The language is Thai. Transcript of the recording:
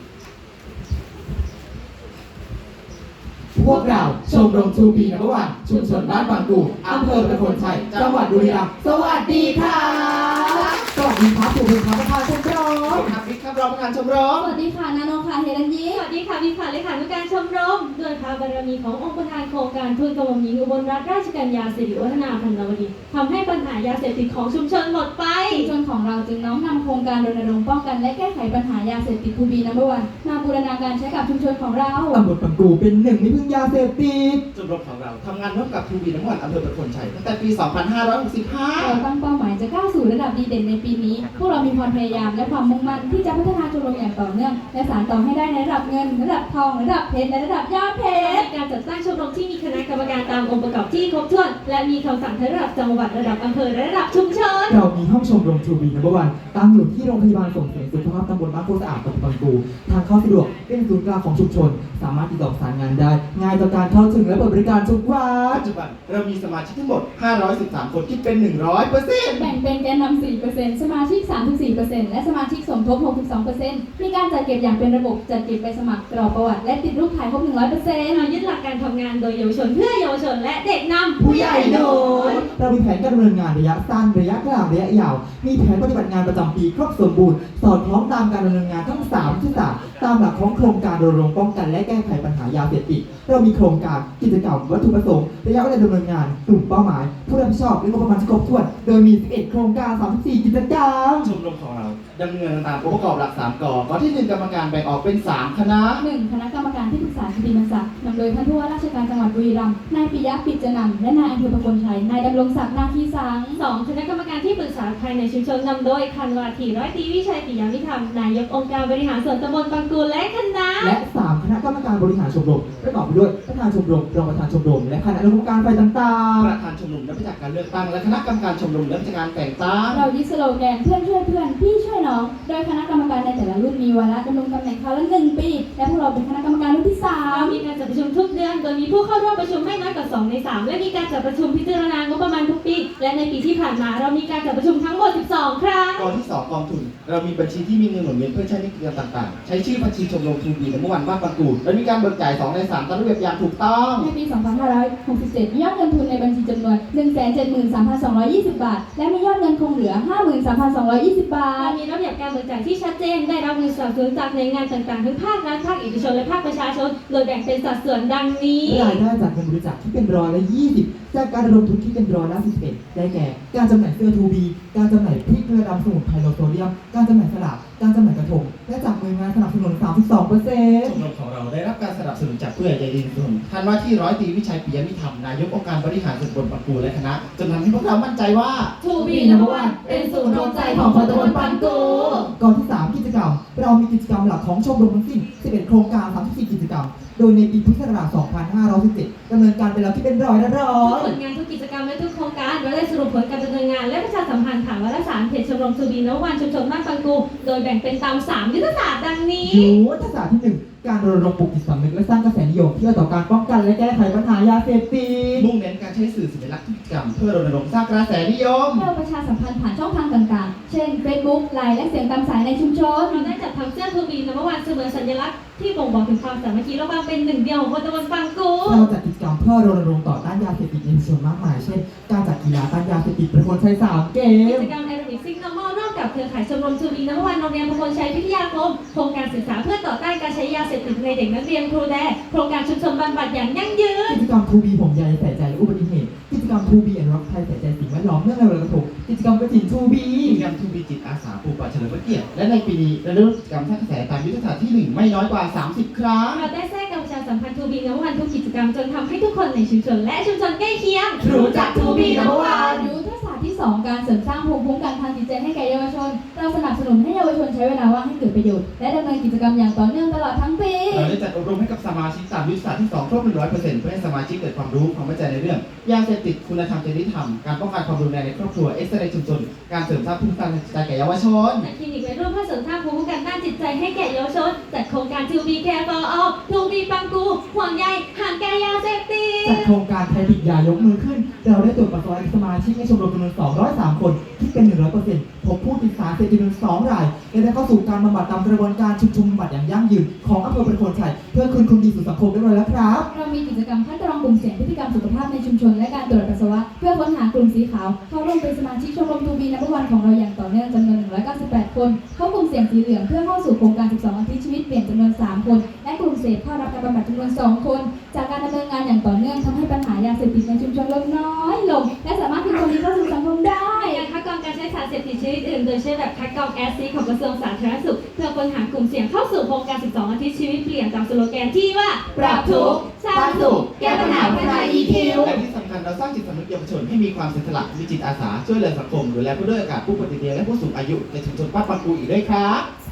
พวกเราชมรมทูบีนับวันชุมชนบ้านบางกูอำเภอประโคนชัย จังหวัดบุรีรัมย์สวัสดีค่ะสวัสดีครับผู้บริหานชมครับ กครับรองประธานชมรม สวัสดีค่ะนาโนค่ะเฮรันยีสวัสดีค่ะวิค่ะเลขานุการชมรมด้วยพระบารมีขององค์ประธานโครงการทุนกระหม่อมหญิงอุบลรัตนราชกัญญาสิริวัฒนาพันนวดีทำให้ปัญหายาเสพติดของชุมชนหมดไป ชุมชนของเราจึงน้อมนำโครงการรณรงค์ป้องกันและแก้ไขปัญหายาเสพติดทูบีนัมเบอร์วันมาบูรณาการใช้กับชุมชนของเรา ตำบลบางกูเป็นหนึ่งในพึ่งยาเสพติดชมรมของเราทำงานร่วมกับทูบีน้ำมันอำเภอประโคนชัยตั้งแต่ปีเรา2565ตั้งเป้าหมายจะก้าวสู่ระดับดีเด่นในปีนี้ พวกเรามีความพยายามและความมุ่งมั่นที่จะพัฒนาชมรมอย่างต่อเนื่องและสานต่อให้ได้ในระดับเงิน ระดับทอง ระดับเพชรและระดับยอดเพและชร การจัดตั้งชมรมที่มีคณะกรรมการตามองค์ประกอบที่ครบถ้วน และมีคำสั่งทั้งระดับจังหวัดระดับอำเภอและระดับชุมชน เรามีห้องชมรมทูบีนับวันตั้งอยู่ที่โรงพยาบาลส่งเสริมสุขภาพตำบลบ้านโพสะอาดตำบลบางปูทางเข้าสะดวกเป็นศูนย์กลางของชุมชน สามารถติดต่อประสานงานได้ ง่ายต่อการเข้าถึงและเปิดบริการทุกวัปันจจุบันเรามีสมาชิกทั้งหมด 513 คนคิดเป็น 100เปอร์เซ็นต์แบ่งเป็นแกนนำ4%สมาชิก 34%และสมาชิกสมทบ 62%มีการจัดเก็บอย่างเป็นระบบจัดเก็บไปสมัครกรอกประวัติ และติดรูปถ่ายครบ100%เรายึดหลักการทำงานโดยเยาวชนเพื่อเยาวชนและเด็กนำผู้ใหญ่โดย เรามีแผนการดำเนินงานระยะสั้นระยะกลางระยะยาว มีแผนปฏิบัติงานประจำปีครบสมบูรณ์สอดคล้องตามการดำเนินงานทั้ง3ที่3ตามหลักของโครงการรณรงค์ป้องกันและแก้ไขปัญหายาเสพติดเรามีโครงการกิจกรรมวัตถุประสงค์ระยะเวลาดำเนินงานกลุ่มเป้าหมาย ผู้รับผิดชอบและงบประมาณที่ครบถ้วน โดยมี11โครงการ 34 กิจกรรม ชมรมของเรา ดำเนินตามองค์ประกอบหลัก 3กอข้อที่1กรรมการแบ่งออกเป็น 3 คณะ หนึ่งคณะกรรมการที่ปรึกษาคดีมันศักดิ์นำโดยท่านผู้ว่าราชการจังหวัดบุรีรัมย์นายปิยะปิจจนำและนายอำเภอประโคนชัยนายดำรงศักดิ์นาคีสัง สองคณะกรรมการที่ปรึกษาภายในชุมชนนำโดยคันวาถีร้อยตรีวิชัยปิยามิธรรมนายกองค์การบริหารส่วนตำบลบางกูและคณะ บริหารชมรมประกอบไปด้วยประธานชมรมรองประธานชมรม และคณะอนุกรรมการฝ่ายต่างประธานชมรมและประจักษ์การเลือกตั้งและคณะกรรมการชมรมและประจักษ์การแต่งตั้ง เรายึดสโลแกนเพื่อนช่วยเพื่อนพี่ช่วยน้อง โดยคณะกรรมการในแต่ละรุ่นมีวาระดำรงตำแหน่งคราวละหนึ่งปี และพวกเราเป็นคณะกรรมการรุ่นที่สามเรามีการจัดประชุมทุกเดือน โดยมีผู้เข้าร่วมประชุมไม่น้อยกว่า 2 ใน 3 และมีการจัดประชุมพิจารณางบประมาณทุกปี และในปีที่ผ่านมาเรามีการจัดประชุมทั้งหมด 12 ครั้ง กองที่ 2 กองทุน เรามีบัญชีที่มีเงินหมุนเวียนเพื่อใช้ในกิจกรรมต่างๆ ใช้ชื่อบัญชีชมรมทูบีน้ำมันบ้านบางกูและมีการเบิกจ่าย 2 ใน 3ตามระเบียบอย่างถูกต้อง ในปี 2567มียอดเงินทุนในบัญชีจำนวน 173,220 บาท และมียอดเงินคงเหลือ 53,220บาเราท มีระเบียบการเบิกจ่ายที่ชัดเจน ได้รับเงินสนับสนุนจากหน่วยงานต่างๆ ทั้งภาครัฐ ภาคเอกชน และภาคประชาชน โดยแบ่งเป็นสัดส่วนดังนี้ๆรายได้จากเงินบริจาคที่เป็นร้อยละ 20 จากการระดมทุนที่เป็นร้อยละ 11 ได้แก่ การจำหน่ายเสื้อทูบี การจำหน่ายพริกเกลือดำสมุนไพรโลโซเดียมการจำหน่ายสลากการจำหน่ายกระทงและจากหน่วยงานสนับสนุน 32เปอร์เซ็นชต์มรมของเราได้รับการสนับสนุนจากผู้ใหญ่ใจดีสนุนท่านว่าที่ร้อยตรีวิชัยปิยมิธรรมนายกองค์การบริหารส่วนตำบลปักกูและคณะจนทำให้พวกเรามั่นใจว่า ทูบีนัมวันเป็นศูนย์รวมใจของคนตำบลปังกูก่อนที่ 3 กิจกรรม เรามีกิจกรรมหลักของชมรมทั้งสิ้น 11 โครงการ 34 กิจกรรม โดยในปีพุทธศักราช2517ดำเนินการไปแล้วที่เป็นร้อยละร้อทุกย ผลงานทุกกิจกรรมและทุกโครงการเราได้สรุปผลการดำเนินงาน และประชาสัมพันธ์ผ่านวารสารเพจชมรมทูบีนวันชุมชนบ้านปังกู โดยแบ่งเป็นตาม3ยุทธศาสตร์ดังนี้ ยุทธศาสตร์ที่1การรณรงค์ปลุกจิตสำนึกและสร้างกระแสนิยมที่เอื้อต่อการป้องกันและแก้ไขปัญหายาเสพติดมุ่งเน้นการใช้สื่อสัญลักษณ์พฤติกรรมเพื่อรณรงค์สร้างกระแสนิยมเราประชาสัมพันธ์ผ่านช่องทางต่างๆ เช่น Facebook ไลน์และเสียงตามสายในชุมชน เราได้จัดทำเสื้อทูบีนัมวันเสมือนสัญลักษณ์ที่บ่งบอกถึงความสามัคคีระหว่างเป็นหนึ่งเดียวของคนตำบลปังกูเราจัดกิจกรรมเพื่อรณรงค์ต่อต้านยาเสพติดในชุมชนมากมาย เช่น การจัดกีฬาต้านยาเสพติดประคนชัยสามเกกิมจกรรม กับเครือข่ายชมรมทูบีนัมวันโรงเรียนพหลชัยพิทยาคมโครงการศึกษาเพื่อต่อต้านการใช้ยาเสพติดในเด็กนักเรียนครูแดโครงการชุมชนบำบัดอย่างยั่งยืน กิจกรรมทูบีผมใยใส่ใจและอุบัติเหตุกิจกรรมทูบีแอนด์ร็อกไทยใส่ใจสิ่งแวดล้อมเนื่องในวันลอยกระทงกิจกรรมกระถิ่นทูบีกิจกรรมทูบีจิตอาสาปลูกป่าเฉลิมพระเกียรติและในปีนี้เราได้ร่วมกิจกรรมสร้างกระแสตามยุทธศาสตร์ที่ 1 ไม่น้อยกว่า 30 ครั้ง เราได้แทรกการประชาสัมพันธ์ทูบีนวันทุกกิจกรรมจนทำให้ทุกคนในชุมชนและชุมชนใกล้เคียงรู้จัก To Be Number One ยุทธศาสตร์ที่ 2 การเสริมสร้างภูมิคุ้มกันทางจิตใจให้แก่เยาวชนเรา สนับสนุนให้เยาว ใช้เวลาว่างให้เกิดประโยชน์ และดำเนินกิจกรรมอย่างต่อเนื่องตลอดทั้งปี เราได้จัดอบรมให้กับสมาชิกตามยุทธศาสตร์ที่2ครบ100%เพื่อให้สมาชิกเกิดความรู้ความเข้าใจในเรื่องยาเสพติดคุณธรรมจริยธรรมการป้องกันความรุนแรงในครอบครัวเอ็กซ์เรย์ชุมชนการเสริมสร้างภูมิคุ้มกันทางจิตใจแก่เยาวชน จัดคลินิกไว้ร่วมเพื่อเสริมสร้างภูมิคุ้มกันด้านจิตใจให้แก่เยาวชน จัดโครงการ To Be Care for All To Be ปังกูห่วงใยห่างไกลยาเสพติด จัดโครงการไทยติดยายกมือขึ้น เราได้ตรวจปัสสาวะสมาชิกในชมรมจำนวน203 คน ที่เป็น 100%พบผู้ติดสารเสพติดจำนวน2รายและได้เข้าสู่การบำบัดตามกระบวนการชุมชนบำบัดอย่างยั่งยืนของอำเภอประโคนชัยเพื่อคืนคุณดีสู่สังคมได้เลยแล้วครับ เรามีกิจกรรมคัดกรองกลุ่มเสี่ยงพฤติกรรมสุขภาพในชุมชนและการตรวจปัสสาวะเพื่อค้นหากลุ่มสีขาวเข้าร่วมเป็นสมาชิกชมรมทูบีนับวันของเราอย่างต่อเนื่องจำนวน 198 คน เข้ากลุ่มเสี่ยงสีเหลืองเพื่อเข้าสู่โครงการ 12อาทิตย์ชีวิตเปลี่ยนจำนวน 3 คน และกลุ่มเสพเข้ารับการบำบัดจำนวน 2 คน จากการดำเนินงานอย่างต่อเนื่องทำให้ปัญหายาเสพติดในชุมชนลดน้อยลงและสามารถคืนคนดีเข้าสู่สังคมได้ สารเสพติดชนิดอื่นโดยใช้แบบคัดกรองแอสซีของกระทรวงสาธารณสุขเพื่อค้นหากลุ่มเสี่ยงเข้าสู่โครงการ 12 อาทิตย์ชีวิตเปลี่ยนตามสโลแกนที่ว่าปรับทุกข์สร้างสุขแก้ปัญหาพัฒนา EQ และที่สำคัญเราสร้างจิตสำนึกเยาวชนให้มีความเสียสละมีจิตอาสาช่วยเหลือสังคมดูแลผู้ด้อยโอกาสผู้ปฏิเดียและผู้สูงอายุในชุมชนป้าปังกูอีกด้วยครับ